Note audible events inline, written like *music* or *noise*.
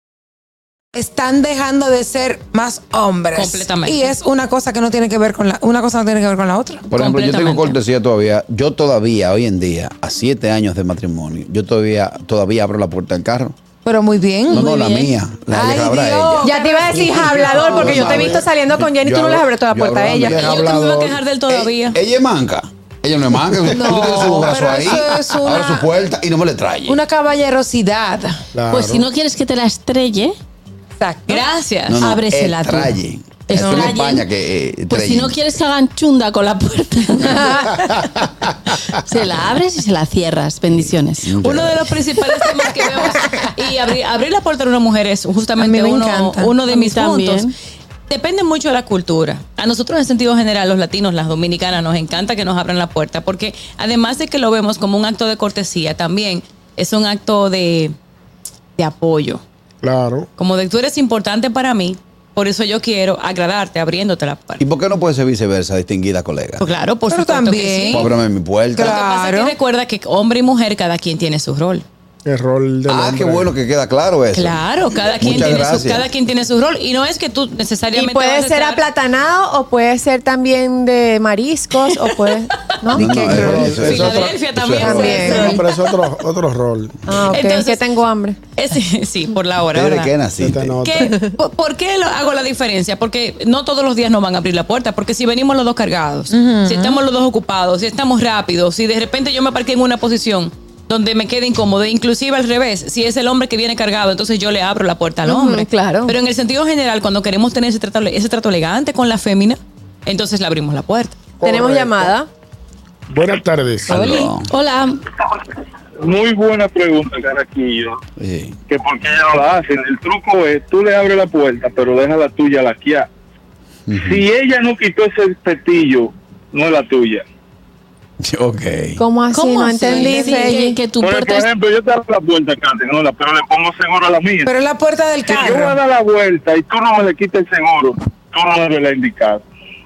están dejando de ser más hombres. Completamente. Y es una cosa que no tiene que ver con la una cosa no tiene que ver con la otra. Por ejemplo, yo tengo Completamente. cortesía todavía. Yo todavía, hoy en día, a siete años de matrimonio, yo todavía, todavía abro la puerta del carro. Pero muy bien. No, muy no, la bien. mía. La Ay, que la abra Dios. ella. Ya te iba a decir hablador porque yo te he visto saliendo con Jenny y tú no le abres toda la puerta a Y ella. yo que me voy a quejar de él todavía. Eh, Ella es manca. Ella no es *laughs* manca. Usted tiene su brazo pero ahí. eso es una- Abre su puerta y no me le trae. Una caballerosidad. Claro. Pues si no quieres que te la estrelle, Exacto. Gracias. No, no, ábresela tú. traye. Es Estrayen. una España que eh, pues si traye. no quieres que hagan chunda con la *laughs* puerta, se la abres y se la cierras. Bendiciones. Uno de los principales temas que vemos y abrir, abrir la puerta a una mujer es justamente A mí me uno, encanta. uno de A mí mis también. puntos. Depende mucho de la cultura. A nosotros en sentido general, los latinos, las dominicanas, nos encanta que nos abran la puerta porque además de que lo vemos como un acto de cortesía, también es un acto de, de apoyo. Claro. Como de tú eres importante para mí, por eso yo quiero agradarte abriéndote la ¿Y puerta. por qué no puede ser viceversa, distinguida colega? Pues claro, por Pero supuesto que también. sí. Pues ábrame mi puerta. Lo que pasa es que Claro. recuerda que hombre y mujer, cada quien tiene su rol. El rol del Ah, hombre. qué bueno que queda claro eso. Claro, cada quien, Muchas tiene su, gracias. cada quien tiene su rol. Y no es que tú Y necesariamente. puede vas a ser estar- aplatanado o puede ser también de mariscos o puede. No, *laughs* Ni no, que es- creo. Ah, eso- eso es otro- Filadelfia eso también. es otro- También. No, pero es otro, otro rol. Ah, ok. Entonces- que tengo hambre. *laughs* Es- sí, por la hora. Desde ¿verdad? que Se te naciste. nota. ¿Qué- por, por qué lo- hago la diferencia? Porque no todos los días nos van a abrir la puerta, porque si venimos los dos cargados, si estamos los dos ocupados, si estamos rápidos, si de repente yo me parqué en una posición donde me quede incómodo, inclusive al revés, si es el hombre que viene cargado, entonces yo le abro la puerta al Ujú, hombre. claro. Pero en el sentido general, cuando queremos tener ese trato, ese trato elegante con la fémina, entonces le abrimos la puerta. Tenemos Correcto. llamada. este- Buenas tardes. Aló. Hola. Muy buena pregunta, Carraquillo. Sí. *laughs* Que por qué ya no la hacen. El truco es, tú le abres la puerta, pero deja la tuya laquear. Si ella no quitó ese petillo, no es la tuya. Ok. ¿Cómo así? ¿Cómo no así? entendí, Sí, Feli. que, que tu Por, puerta es- ejemplo, yo te abro la puerta, Kate, no la- pero le pongo seguro a la mía. Pero es la puerta del si yo voy a carro. dar la vuelta y tú no me le quitas el seguro, tú no eres la indicada.